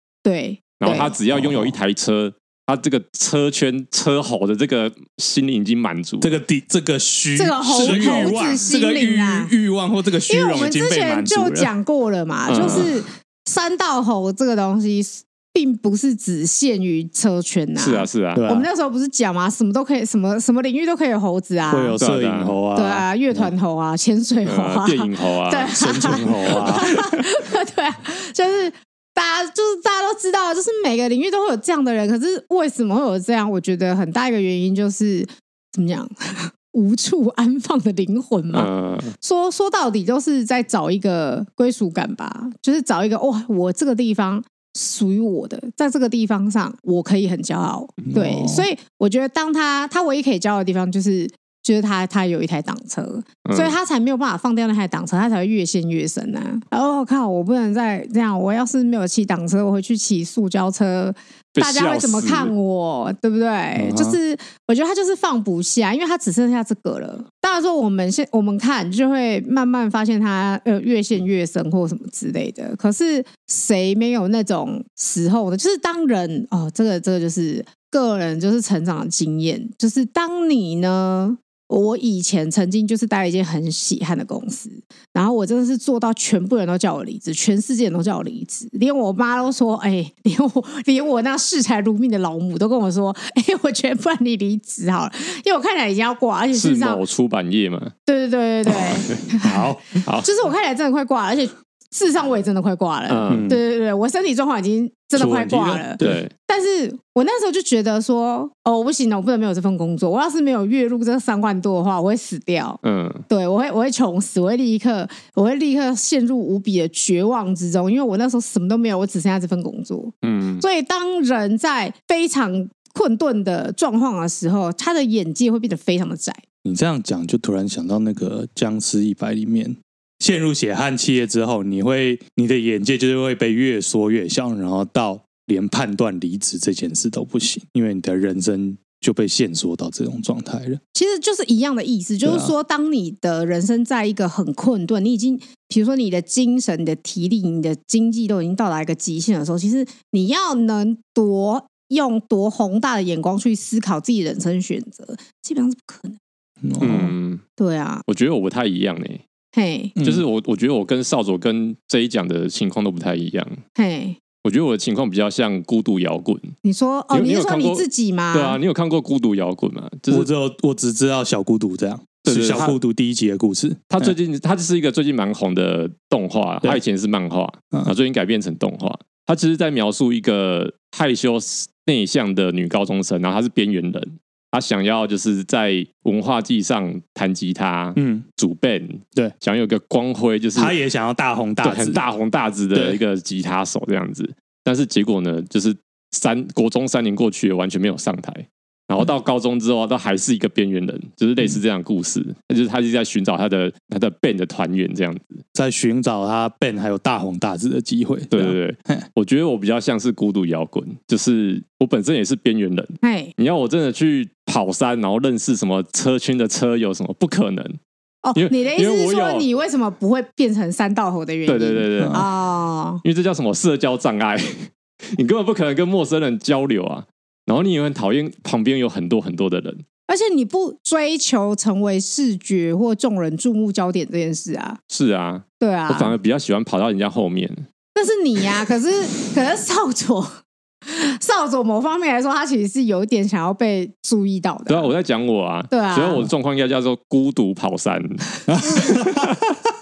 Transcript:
对，然后对他只要拥有一台车，他这个车圈车猴的这个心灵已经满足了。这个底这个虚这个猴是欲猴子望，这心个欲灵啊欲望或这个虚因为我荣已们经之被前满足就了。讲过了嘛，嗯就是三道猴这个东西，并不是只限于车圈呐、是啊，是啊，对啊我们那时候不是讲吗？什么都可以，什么什么领域都可以有猴子啊，会有对啊摄对啊影猴啊，对啊，乐团猴啊，潜水猴呃 啊，电影猴啊，对啊生存猴啊， 对啊，就是大家就是大家都知道，就是每个领域都会有这样的人。可是为什么会有这样？我觉得很大一个原因就是怎么讲，无处安放的灵魂嘛。嗯，说说到底都是在找一个归属感吧，就是找一个哇，我这个地方属于我的，在这个地方上我可以很骄傲。对，哦所以我觉得当他他唯一可以骄傲的地方就是。就是他，他有一台挡车，嗯所以他才没有办法放掉那台挡车，他才会越陷越深啊！然后我靠，我不能再这样，我要是没有骑挡车，我会去骑塑胶车，被嗯大家会笑怎么死看我，对不对？哼就是我觉得他就是放不下，因为他只剩下这个了。当然说我们现我们看就会慢慢发现他呃越陷越深或什么之类的。可是谁没有那种时候呢？就是当人哦，这个这个就是个人就是成长的经验，就是当你呢。我以前曾经就是待了一间很喜汗的公司，然后我真的是做到全部人都叫我离职，全世界人都叫我离职，连我妈都说：“哎、连我连我那视财如命的老母都跟我说：‘哎、我觉得不然你离职好了，因为我看起来已经要挂，而且 事是哦实上某，出版业嘛？对对对对对，好，就是我看起来真的快挂了，而且事实上我也真的快挂了。嗯，对对对，我身体状况已经真的快出挂问题了了，对，但是我那时候就觉得说，哦，我不行了，我不能没有这份工作。我要是没有月入这三万多的话，我会死掉。嗯，对，我会我会穷死，我会立刻我会立刻陷入无比的绝望之中，因为我那时候什么都没有，我只剩下这份工作。嗯，所以当人在非常困顿的状况的时候，他的眼界会变得非常的窄。你这样讲，就突然想到那个《僵尸一百》里面，陷入血汗企业之后，你会你的眼界就是会被越缩越小，然后到连判断离职这件事都不行，因为你的人生就被限缩到这种状态了。其实就是一样的意思，就是说，当你的人生在一个很困顿，你已经，比如说你的精神、你的体力、你的经济都已经到达一个极限的时候，其实你要能多用多宏大的眼光去思考自己人生选择，基本上是不可能。嗯，嗯，对啊，我觉得我不太一样呢、嘿，嗯就是我我觉得我跟少佐跟这一讲的情况都不太一样。嘿，我觉得我的情况比较像孤独摇滚，你说哦，你有你你有是说看你过自己吗？对啊，，你有看过孤独摇滚吗？就我是只有我只知道小孤独这样，对对是小他孤独第一集的故事。他最嗯近，他就是一个最近蛮红的动画，对他以前是漫画，嗯然后最近改编成动画。他其实在描述一个害羞内向的女高中生，然后她是边缘人，她想要就是在文化祭上弹吉他、嗯，主 band，对，想要有个光辉，就是他也想要大红对大紫，很大红大紫的对一个吉他手这样子。但是结果呢，就是三国中三年过去，完全没有上台。然嗯后到高中之后，都还是一个边缘人，就是类似这样的故事。那就是他是在寻找他的他的 band 的团员这样子。在寻找他 Ben 还有大红大紫的机会。对这样对对嘿，我觉得我比较像是孤独摇滚，就是我本身也是边缘人。嘿，你要我真的去跑山，然后认识什么车圈的车友什么，不可能。哦因为，你的意因思为是我说有你为什么不会变成三道猴的原因？对对对对，嗯哦，因为这叫什么社交障碍， 你根本不可能跟陌生人交流啊。然后你也很讨厌旁边有很多很多的人，而且你不追求成为视觉或众人注目焦点这件事啊，是啊，对啊，我反而比较喜欢跑到人家后面。那是你呀、可是可是少佐，少佐某方面来说，他其实是有一点想要被注意到对的啊，。我在讲我啊，对啊所以我的状况应该叫做孤独 跑山，